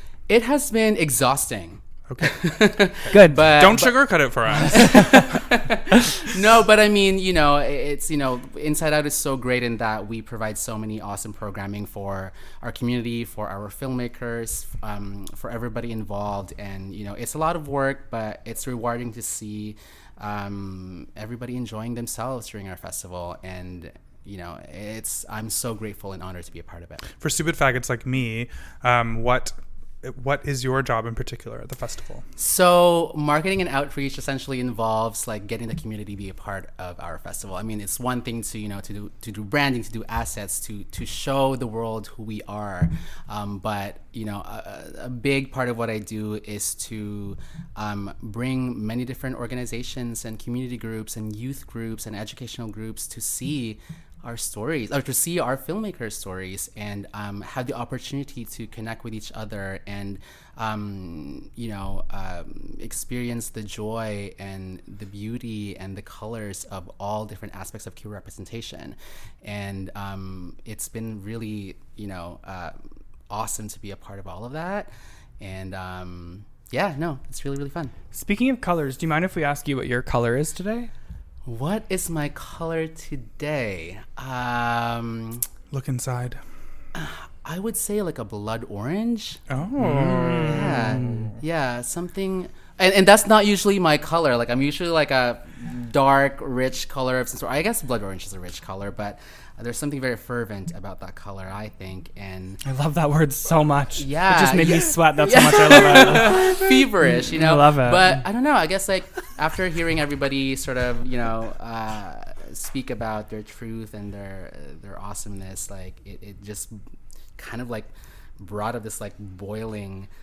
It has been exhausting. Okay. Good. But Don't sugarcoat it for us. no, but I mean, you know, it's you know, Inside Out is so great in that we provide so many awesome programming for our community, for our filmmakers, um, for everybody involved, and you know, it's a lot of work, but it's rewarding to see um, everybody enjoying themselves during our festival and. You know, it's I'm so grateful and honored to be a part of it. for stupid faggots like me, um, what what is your job in particular at the festival? So marketing and outreach essentially involves like getting the community to be a part of our festival. I mean, it's one thing to you know to do to do branding, to do assets, to to show the world who we are. Um, but you know, a, a a big part of what I do is to um, bring many different organizations and community groups and youth groups and educational groups to see our stories or to see our filmmakers stories and um, have the opportunity to connect with each other and um, you know um, experience the joy and the beauty and the colors of all different aspects of queer representation and um, it's been really you know uh, awesome to be a part of all of that and um, yeah no it's really really fun Speaking of colors, do you mind if we ask you what your color is today? what is my color today um, Look inside. I would say like a blood orange. Oh, Yeah. Yeah, something and, and that's not usually my color. Like I'm usually like a dark, rich color of some sort. I guess blood orange is a rich color, but there's something very fervent about that color, I think. And I love that word so much. Yeah, It just made yeah. me sweat. That's how much I love it. feverish, you know. love it. But I don't know. I guess like after hearing everybody sort of, you know, uh, speak about their truth and their their awesomeness, like it, it just kind of like brought up this like boiling